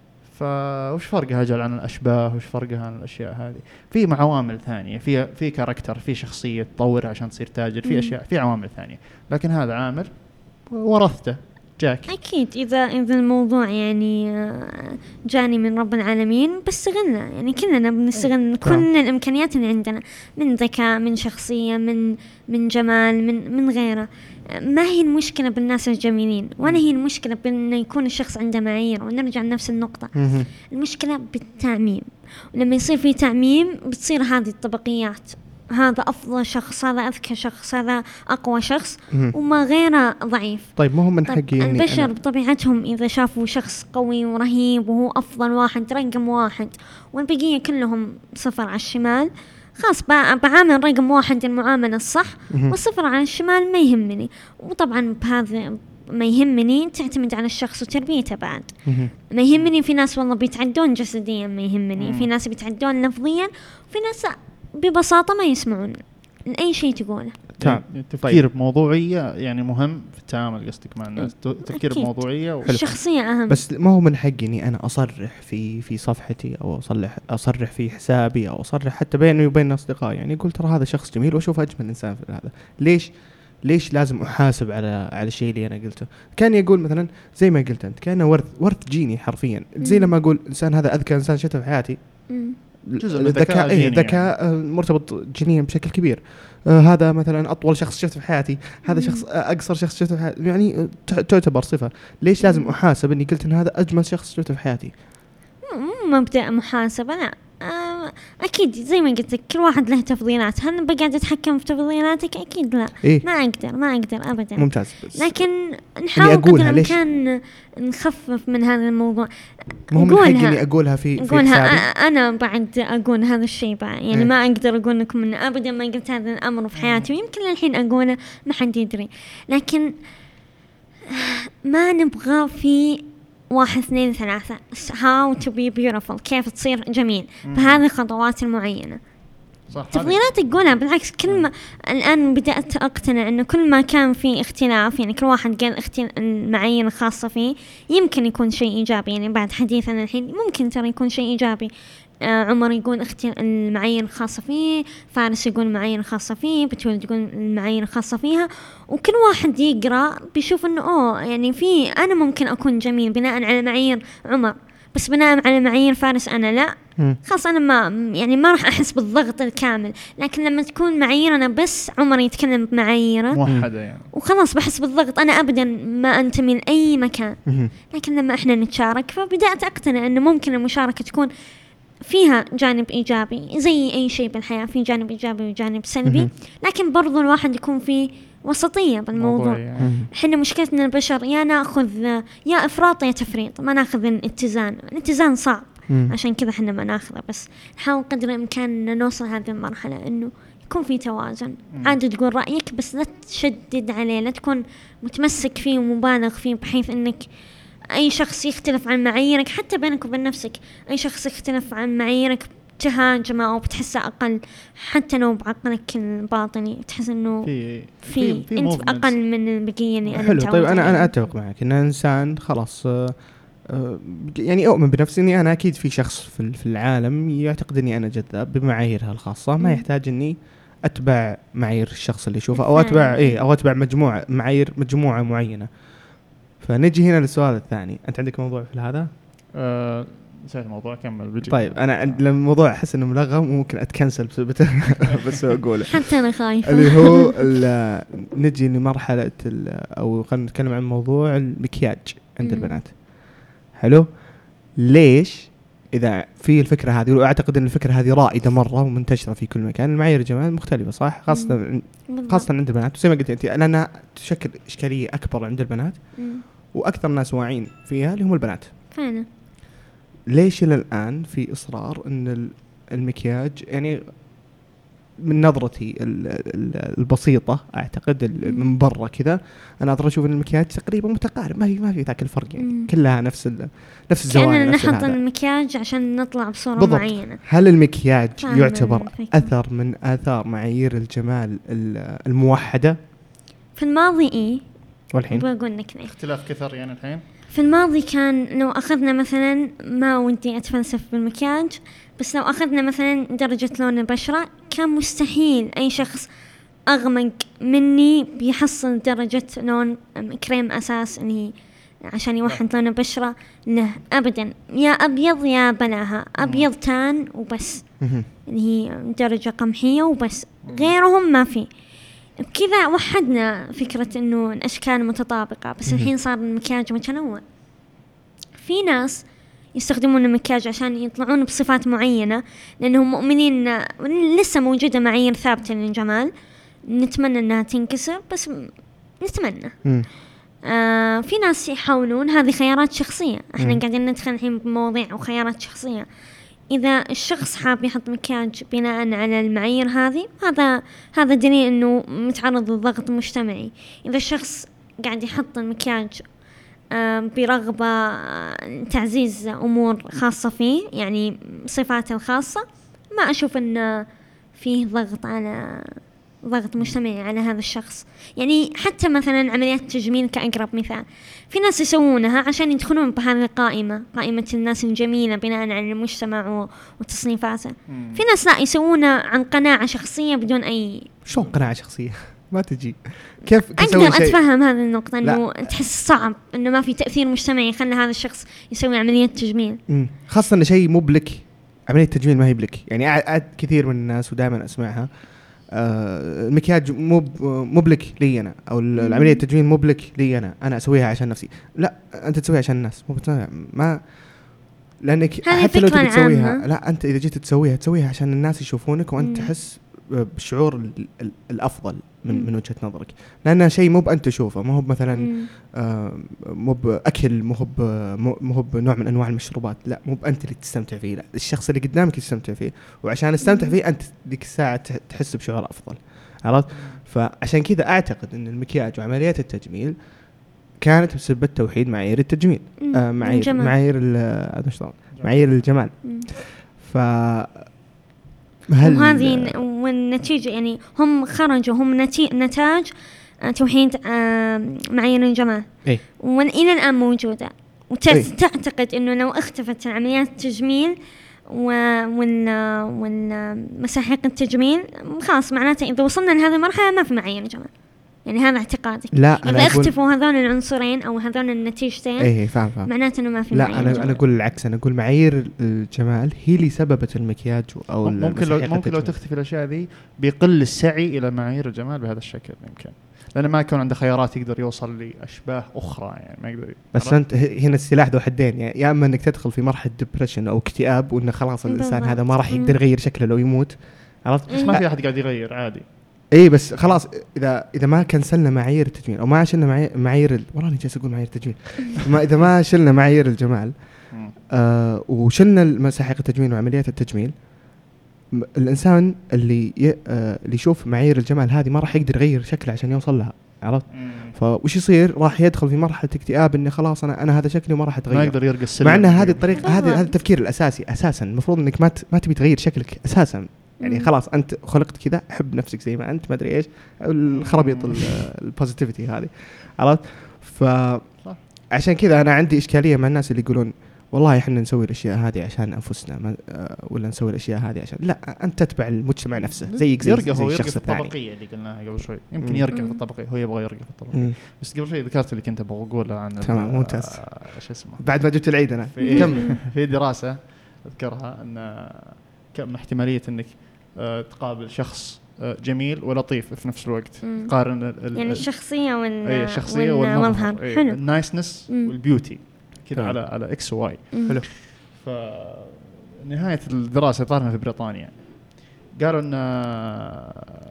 فوش فرقها أجل عن الأشباه وش فرقها عن الأشياء هذه في عوامل ثانية في في كاركتر في شخصية تطورها عشان تصير تاجر في. اشياء في عوامل ثانية لكن هذا عامل ورثته جاك أكيد إذا إذا الموضوع يعني آه، جاني من رب العالمين بستغله. يعني كلنا بنستغل كل الإمكانيات اللي عندنا من ذكاء من شخصية من من جمال من من غيره. ما هي المشكلة بالناس الجميلين؟ ولا هي المشكلة بأنه يكون الشخص عنده معايير؟ ونرجع لنفس النقطة. المشكلة بالتعميم. ولما يصير في تعميم بتصير هذه الطبقيات. هذا أفضل شخص هذا أذكى شخص هذا أقوى شخص. وما غيره ضعيف طيب مو هو من طيب حقي اني البشر أنا- بطبيعتهم إذا شافوا شخص قوي ورهيب وهو أفضل واحد رقم واحد والبقية كلهم صفر على الشمال خلاص بع- بعامل رقم واحد المعاملة الصح. والصفر على الشمال ما يهمني وطبعا بهذا ما يهمني تعتمد على الشخص وتربيته بعد. ما يهمني في ناس والله بيتعدون جسديا ما يهمني. في ناس بيتعدون لفظيا وفي ناس ببساطة ما يسمعون أي شيء تقوله تمام يعني التفكير بموضوعيه يعني مهم في التعامل قصدك مع الناس. ت- تفكير أكيد. بموضوعيه و... الشخصية أهم. بس ما هو من حقي إني أنا أصرح في في صفحتي أو أصلح أصرح في حسابي أو أصرح حتى بيني وبين أصدقائي. يعني أقول ترى هذا شخص جميل وأشوف أجمل إنسان في هذا. ليش؟ ليش لازم أحاسب على على الشيء اللي أنا قلته؟ كان يقول مثلا زي ما قلت أنت كأنه ورث ورث جيني حرفيا. زي. لما أقول الانسان هذا أذكى إنسان شفته في حياتي. مم. جزء من الذكاء الذكاء إيه الجيني ذكاء آه، مرتبط جينيا بشكل كبير. آه هذا مثلا أطول شخص شفته في حياتي. هذا. شخص أقصر شخص شفته في حياتي. يعني آه، تعتبر صفة. ليش لازم. أحاسب إني قلت إن هذا أجمل شخص شفته في حياتي؟ مو مبدأ محاسبة لا. أكيد زي ما قلت لك كل واحد له تفضيلات. هل بقعد أتحكم في تفضيلاتك؟ أكيد لا. إيه. ما أقدر ما أقدر أبدا. ممتاز بس. لكن نحاول قدر؟ الإمكان نخفف من هذا الموضوع. من حقي قولها. إني أقولها في في أنا بعد أقول هذا الشيء بعد يعني إيه. ما أقدر أقول لكم إن أبدا ما قلت هذا الأمر في حياتي ويمكن للحين أقوله ما حد يدري. لكن ما نبغى في واحد اثنين ثلاثة. how to be beautiful. كيف تصير؟ جميل. فهذه الخطوات المعينة. صح هذه- تفضيلات تقولها بالعكس كل ما الآن بدأت أقتنع إنه كل ما كان في اختلاف يعني كل واحد قال اختل... المعايير الخاصة فيه يمكن يكون شيء إيجابي. يعني بعد حديثنا الحين ممكن ترى يكون شيء إيجابي. آه عمر يقول اختل... المعايير الخاصة فيه فارس يقول المعايير الخاصة فيه بتول تقول المعايير الخاصة فيها وكل واحد يقرأ بيشوف إنه أوه يعني في أنا ممكن أكون جميل بناء على معايير عمر. بس بناء على معايير فارس أنا لا. خلاص أنا ما يعني ما راح أحس بالضغط الكامل. لكن لما تكون معاييرنا بس عمر يتكلم بمعاييره. موحدة يعني. وخلاص بحس بالضغط. أنا ابدا ما أنتمي لأي مكان. لكن لما إحنا نتشارك فبدأت أقتنع إنه ممكن المشاركة تكون فيها جانب إيجابي زي أي شيء بالحياة في جانب إيجابي وجانب سلبي. لكن برضو الواحد يكون فيه وسطية بالموضوع يعني. إحنا مشكلتنا البشر يا ناخذ يا إفراط يا تفريط ما ناخذ الاتزان الاتزان صعب مم. عشان كذا إحنا ما ناخذه بس نحاول قدر الإمكان إن نوصل هذه المرحلة إنه يكون في توازن مم. عادي تقول رأيك بس لا تشدد عليه لا تكون متمسك فيه ومبالغ فيه بحيث إنك أي شخص يختلف عن معاييرك حتى بينك وبين نفسك أي شخص يختلف عن معاييرك تهاجمه أو بتحسه أقل حتى لو بعقلك الباطني تحس إنه في في, أنت. أقل من البقية اللي أنا حلو طيب أنا أنا. أتفق معك إن إنسان خلاص آه، آه، يعني أؤمن بنفسي إني أنا أكيد في شخص في ال- في العالم يعتقد إني أنا جذاب بمعاييرها الخاصة ما. يحتاج إني أتبع معايير الشخص اللي يشوفه أو اتبع. إيه أو أتبع مجموعه معايير مجموعة معينة فنجي هنا للسؤال الثاني أنت عندك موضوع في هذا آه، نسيت الموضوع كمل بيجي طيب أنا الموضوع أحس إنه ملغم ممكن أتكنسل بسبب بس أقوله. حتى أنا خايفة. اللي هو ال- نجي لمرحلة ال- أو خلينا نتكلم عن موضوع المكياج عند. البنات. حلو؟ ليش إذا في الفكرة هذه وأعتقد أن الفكرة هذه رائدة مرة ومنتشرة في كل مكان المعايير الجمال مختلفة صح؟ خاصة بالضبط. خاصة عند البنات. وزي ما قلت أنت لأنها تشكل إشكالية أكبر عند البنات مم. وأكثر ناس واعين فيها اللي هم البنات. فعلا. ليش إلى الآن في إصرار إن ال- المكياج يعني من نظرتي ال- ال- البسيطة أعتقد ال- من برا كذا أنا أقدر أشوف إن المكياج تقريبا متقارب ما في ما في ذاك الفرق يعني مم. كلها نفس ال- نفس الزوايا كأننا نفس نحط. المكياج عشان نطلع بصورة بالضبط. معينة هل المكياج يعتبر الفكرة. أثر من آثار معايير الجمال ال- الموحدة في الماضي إيه والحين بقول لك اختلاف كثر يعني الحين في الماضي كان لو أخذنا مثلا ما ودي أتفلسف بالمكياج بس لو أخذنا مثلا درجة لون البشرة كان مستحيل أي شخص أغمق مني بيحصل درجة لون كريم أساس اللي هي عشان يوحد لون البشرة. له أبدا. يا أبيض يا بلاها أبيض تان وبس. اللي هي درجة قمحية وبس. غيرهم ما في. بكذا وحدنا فكرة إنه الاشكال متطابقة بس. الحين صار المكياج متنوع في ناس يستخدمون المكياج عشان يطلعون بصفات معينة لأنهم مؤمنين إن لسه موجودة معايير ثابتة للجمال نتمنى إنها تنكسر بس نتمنى. آه في ناس يحاولون هذه خيارات شخصية إحنا. قاعدين ندخل الحين بمواضيع وخيارات شخصية إذا الشخص حاب يحط مكياج بناء على المعايير هذه هذا هذا دليل إنه متعرض للضغط المجتمعي إذا الشخص قاعد يحط المكياج برغبة تعزيز أمور خاصة فيه يعني صفاته الخاصة ما أشوف إن فيه ضغط على ضغط مجتمعي على هذا الشخص. يعني حتى مثلا عمليات التجميل كأقرب مثال. في ناس يسوونها عشان يدخلون بهذه القائمة قائمة الناس الجميلة بناء على المجتمع وتصنيفاته. في ناس لا يسوونها عن قناعة شخصية بدون أي شلون قناعة شخصية؟ ما تجي. كيف شيء؟ أتفهم هذه النقطة لا. إنه تحس صعب إنه ما في تأثير مجتمعي يخلي هذا الشخص يسوي عملية تجميل. خاصة إنه شيء مو بلك عملية تجميل ما هي بلك. يعني كثير من الناس ودائما أسمعها. آه المكياج مو ب- مو بلك لي أنا أو ال- مم. العملية التجميل مو بلك لي أنا أنا أسويها عشان نفسي لا أنت تسويها عشان الناس مو ما لأنك حتى لو تبي تسويها. لا أنت إذا جيت تسويها تسويها عشان الناس يشوفونك وأنت. تحس بالشعور ال- الأفضل من. من وجهة نظرك لانها شيء مو بأنت تشوفه ما هو مثلا. آه، مو باكل مو هو مو مو هو بنوع من أنواع المشروبات لا مو بأنت اللي تستمتع فيه لا الشخص اللي قدامك يستمتع فيه وعشان تستمتع فيه أنت ذيك الساعة تح- تحس بشعور أفضل عرفت فعشان كذا أعتقد إن المكياج وعمليات التجميل كانت بسبب توحيد معايير التجميل. آه معايير الجمال. معايير شلون معايير الجمال. ف هل وهذه والنتيجة يعني هم خرجوا هم نتي... نتاج آه، توحيد آه، معايير الجمال إيه. وإلى الآن موجودة إيه. وتعتقد إنه لو اختفت عمليات التجميل و... وال... والمساحيق التجميل خلاص معناته إذا وصلنا لهذه المرحلة ما في معايير جمال يعني هذا اعتقادي لا إذا أنا أقول اختفوا هذول العنصرين أو هذول النتيجتين إيه فاهم فاهم معناته إنه ما في لا معايير أنا جمال. أنا أقول العكس أنا أقول معايير الجمال هي اللي سببت المكياج أو ممكن لو ممكن لو التجميل. تختفي الأشياء ذي بيقل السعي إلى معايير الجمال بهذا الشكل يمكن لأنه ما يكون عنده خيارات يقدر يوصل لأشباه أخرى يعني ما يقدر بس؟ أنت هنا السلاح ذو حدين يعني يا إما إنك تدخل في مرحلة ديبرشن أو اكتئاب وإنه خلاص الإنسان. هذا ما راح يقدر. يغير شكله لو يموت عرفت؟ بس ما في أحد قاعد يغير عادي اي بس خلاص إذا إذا ما كنسلنا معايير التجميل أو ما شلنا معايير, معايير ال- والله اني جالس أقول معايير التجميل ما إذا ما شلنا معايير الجمال. آه وشلنا مساحيق التجميل وعمليات التجميل الإنسان اللي ي... آه اللي يشوف معايير الجمال هذه ما راح يقدر يغير شكله عشان يوصل لها عرفت؟ فوش يصير؟ راح يدخل في مرحلة اكتئاب اني خلاص أنا أنا هذا شكلي وما راح ما اتغير يقدر يرقى السلم مع إن هذه الطريقة بالضبط. هذا هذا التفكير الأساسي أساسا المفروض إنك ما ت- ما تبي تغير شكلك أساسا يعني. خلاص أنت خلقت كذا حب نفسك زي ما أنت ما أدري إيش الخرابيط ال- البوزيتيفيتي هذه عرفت ف. عشان كذا أنا عندي إشكالية مع الناس اللي يقولون والله إحنا نسوي الأشياء هذه عشان أنفسنا ما آه، ولا نسوي الأشياء هذه عشان لا أنت تتبع المجتمع نفسه زيك زي, يرقى زي هو الشخص في الثاني الطبقية اللي قلناها قبل شوي يمكن. يرقى في. الطبقية هو يبغى يرقى في الطبقية مم. بس قبل شوي ذكرت اللي كنت أبغى أقوله عن تمام، ممتاز. آه، شو اسمه بعد ما جبت العيد أنا في كمل في دراسة أذكرها أن كم احتمالية إنك تقابل شخص آه، جميل ولطيف في نفس الوقت مم. قارن ال- يعني ال- الشخصية وال اي الشخصية والمظهر والمظهر إي، حلو النايسنس. والبيوتي كذا. على على إكس وواي مم. حلو. ف نهاية الدراسة طارنا في بريطانيا قالوا إن